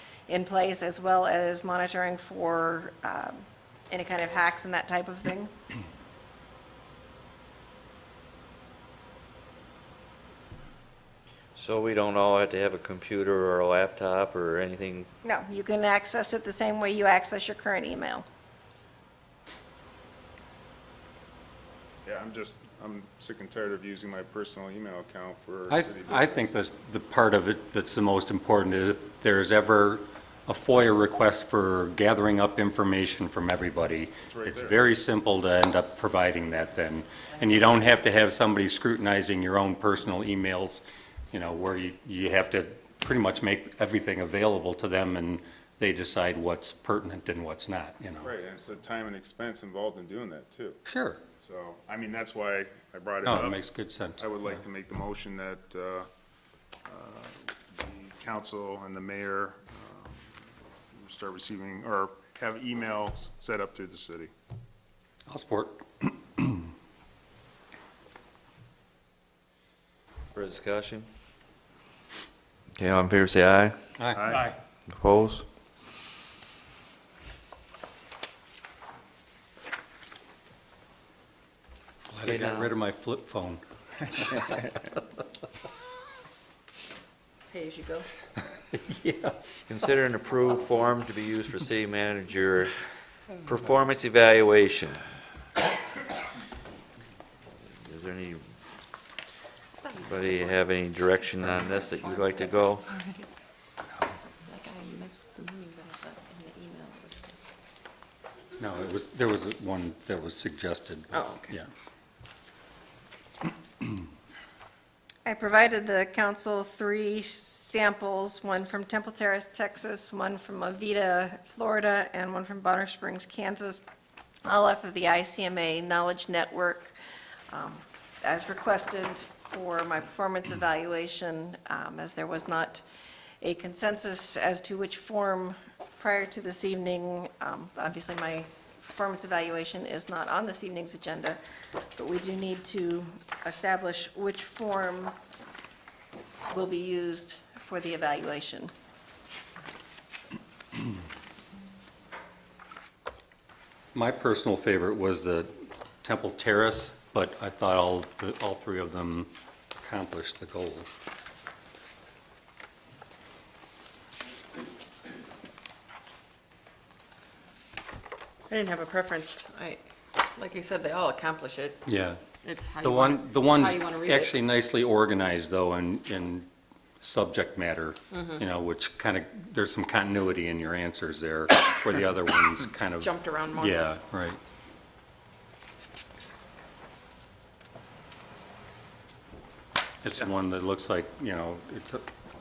in place, as well as monitoring for um, any kind of hacks and that type of thing. So we don't all have to have a computer or a laptop or anything? No, you can access it the same way you access your current email. Yeah, I'm just, I'm sick and tired of using my personal email account for I, city I business. think the, the part of it that's the most important is if there's ever a FOIA request for gathering up information from everybody, right it's there. very simple to end up providing that then. And you don't have to have somebody scrutinizing your own personal emails, you know, where you, you have to pretty much make everything available to them and they decide what's pertinent and what's not, you know. Right, and it's the time and expense involved in doing that too. Sure. So, I mean, that's why I brought it No, it up. makes good sense. I would like to make the motion that uh, uh, the council and the mayor um, start receiving, or have emails set up through the city. I'll support. for discussion? Okay, all in favor, say aye. Aye. Aye. Opposed? Glad I got rid of my flip phone. Pay as you go. Yes. Consider an approved form to be used for city manager performance evaluation. Is there any, anybody have any direction on this that you'd like to go? Like I missed the move that I thought in the email. No, was- it was, there was one that was suggested. Oh, okay. Yeah. I provided the council three samples, one from Temple Terrace, Texas, one from Avita, Florida, and one from Bonner Springs, Kansas, all off of the ICMA Knowledge Network, um, as requested for my performance evaluation, um, as there was not a consensus as to which form prior to this evening. Um, Obviously, my performance evaluation is not on this evening's agenda, but we do need to establish which form will be used for the evaluation. My personal favorite was the Temple Terrace, but I thought all, all three of them accomplished the goal. I didn't have a preference. I, like you said, they all accomplish it. Yeah. It's how The you one, want, the how one's you want to read actually it. nicely organized though in, in subject matter, Mm-hmm. you know, which kind of, there's some continuity in your answers there, where the other ones kind of. Jumped around more. Yeah, right. It's the one that looks like, you know, it's uh,